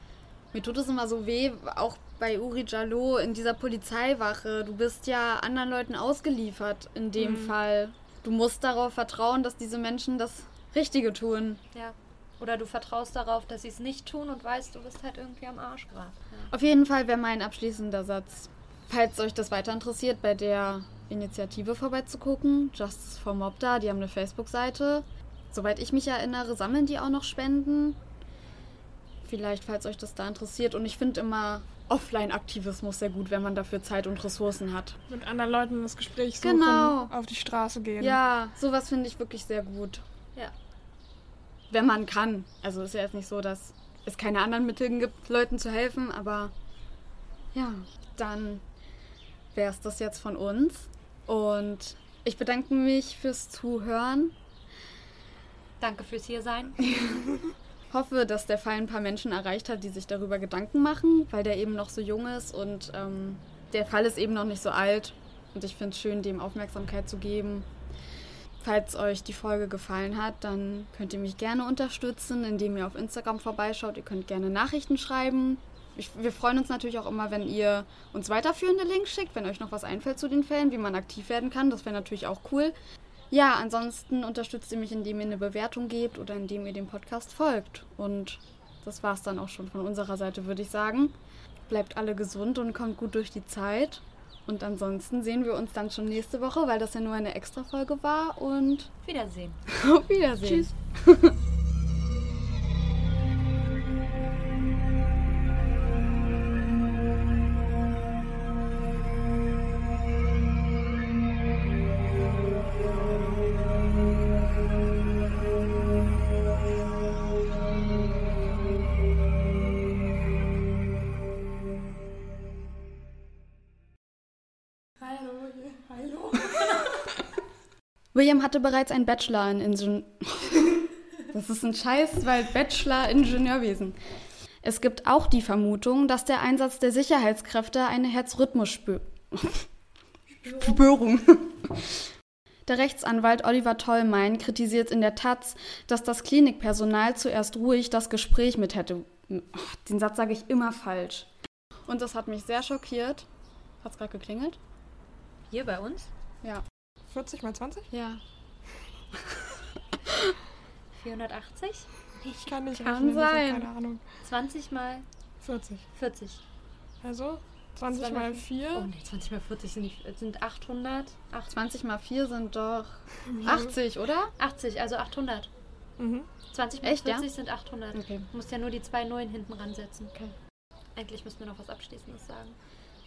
Mir tut es immer so weh, auch bei Uri Jallo in dieser Polizeiwache. Du bist ja anderen Leuten ausgeliefert in dem mhm. Fall. Du musst darauf vertrauen, dass diese Menschen das Richtige tun. Ja. Oder du vertraust darauf, dass sie es nicht tun und weißt, du bist halt irgendwie am Arsch gerade. Ja. Auf jeden Fall wäre mein abschließender Satz. Falls euch das weiter interessiert, bei der Initiative vorbeizugucken, Justice for Mob da, die haben eine Facebook-Seite. Soweit ich mich erinnere, sammeln die auch noch Spenden. Vielleicht, falls euch das da interessiert. Und ich finde immer Offline-Aktivismus sehr gut, wenn man dafür Zeit und Ressourcen hat. Mit anderen Leuten das Gespräch suchen, genau. auf die Straße gehen. Ja, sowas finde ich wirklich sehr gut. Ja wenn man kann. Also ist ja jetzt nicht so, dass es keine anderen Mittel gibt, Leuten zu helfen, aber ja, dann wäre es das jetzt von uns. Und ich bedanke mich fürs Zuhören. Danke fürs Hiersein. hoffe, dass der Fall ein paar Menschen erreicht hat, die sich darüber Gedanken machen, weil der eben noch so jung ist und ähm, der Fall ist eben noch nicht so alt. Und ich finde es schön, dem Aufmerksamkeit zu geben. Falls euch die Folge gefallen hat, dann könnt ihr mich gerne unterstützen, indem ihr auf Instagram vorbeischaut. Ihr könnt gerne Nachrichten schreiben. Ich, wir freuen uns natürlich auch immer, wenn ihr uns weiterführende Links schickt, wenn euch noch was einfällt zu den Fällen, wie man aktiv werden kann. Das wäre natürlich auch cool. Ja, ansonsten unterstützt ihr mich, indem ihr eine Bewertung gebt oder indem ihr dem Podcast folgt. Und das war es dann auch schon von unserer Seite, würde ich sagen. Bleibt alle gesund und kommt gut durch die Zeit. Und ansonsten sehen wir uns dann schon nächste Woche, weil das ja nur eine Extra-Folge war. Und Wiedersehen. Auf Wiedersehen. Tschüss. William hatte bereits einen Bachelor in Ingenieur. das ist ein Scheiß, weil Bachelor Ingenieurwesen. Es gibt auch die Vermutung, dass der Einsatz der Sicherheitskräfte eine Herzrhythmusspörung. Der Rechtsanwalt Oliver Tollmein kritisiert in der Taz, dass das Klinikpersonal zuerst ruhig das Gespräch mit hätte. Den Satz sage ich immer falsch. Und das hat mich sehr schockiert. Hat es gerade geklingelt? Hier bei uns? Ja. 40 mal 20? Ja. 480? Ich kann nicht kann rechnen, sein. keine Ahnung. 20 mal 40. 40. Also 20 mal 4? Oh nee, 20 mal 40 sind, nicht, sind 800. 8. 20 mal 4 sind doch 80, oder? 80, also 800. Mhm. 20 mal Echt, 40 ja? sind 800. Okay. Du musst ja nur die zwei Nullen hinten ransetzen. Okay. Eigentlich müssen wir noch was Abschließendes sagen.